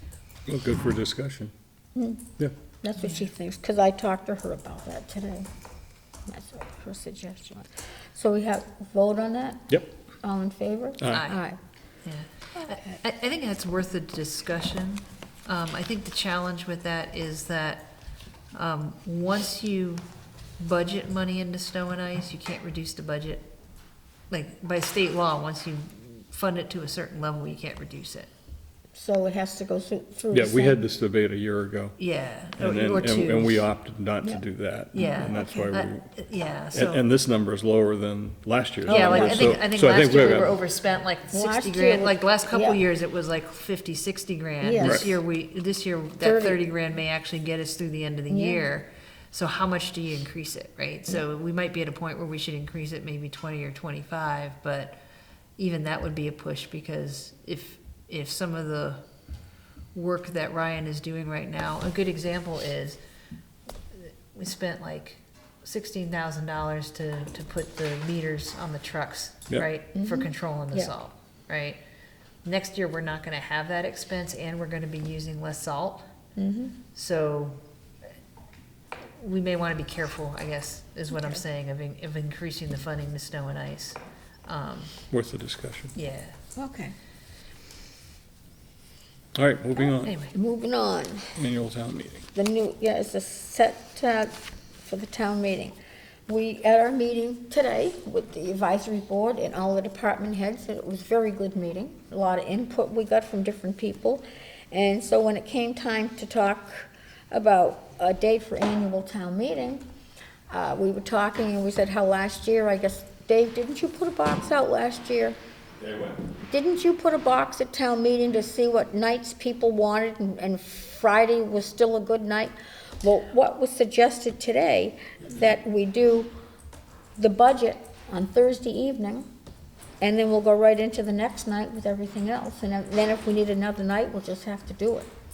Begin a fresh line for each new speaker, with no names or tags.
Well, good for discussion. Yeah,
That's what she thinks, because I talked to her about that today. That's her suggestion. So we have vote on that?
yep. Uh,
All in favor?
Aye.
Aye.
Yeah, I, I think that's worth the discussion. Um, I think the challenge with that is that, um, once you budget money into snow and ice, you can't reduce the budget. Like, by state law, once you fund it to a certain level, you can't reduce it.
So it has to go through. through
Yeah,
the
we had
same-
this debate a year ago,
Yeah, or
and then,
or
and
two.
and we opted not to do that.
Yeah.
And that's why we,
Uh,
and,
Yeah, so,
and this number is lower than last year's.
yeah, like,
number,
I think,
so-
I think
so
last year we
got-
were overspent like
Last
sixty
year
grand,
was-
like, the last couple
yeah.
years, it was like fifty, sixty grand.
Yes.
This
Right.
year, we, this year, that
Thirty.
thirty grand may actually get us through the end of the
Yeah.
year. So how much do you increase it, right? So we might be at a point where we should increase it maybe twenty or twenty-five, but even that would be a push, because if, if some of the work that Ryan is doing right now, a good example is, we spent like sixteen thousand dollars to, to put the meters on the trucks,
Yep.
right? For controlling the
Yeah.
salt, right? Next year, we're not gonna have that expense and we're gonna be using less salt. So we may wanna be careful, I guess, is what I'm saying, of, in- of increasing the funding to snow and ice. Um,
Worth the discussion.
yeah,
Okay,
All right, moving on,
anyway,
moving on.
annual town meeting.
The new, yeah, it's a set uh, for the town meeting. We, at our meeting today with the advisory board and all the department heads, and it was a very good meeting. A lot of input we got from different people. And so when it came time to talk about a date for annual town meeting, uh, we were talking and we said how last year, I guess, Dave, didn't you put a box out last year? Didn't you put a box at town meeting to see what nights people wanted and- and Friday was still a good night? Well, what was suggested today, that we do the budget on Thursday evening, and then we'll go right into the next night with everything else. And then if we need another night, we'll just have to do it.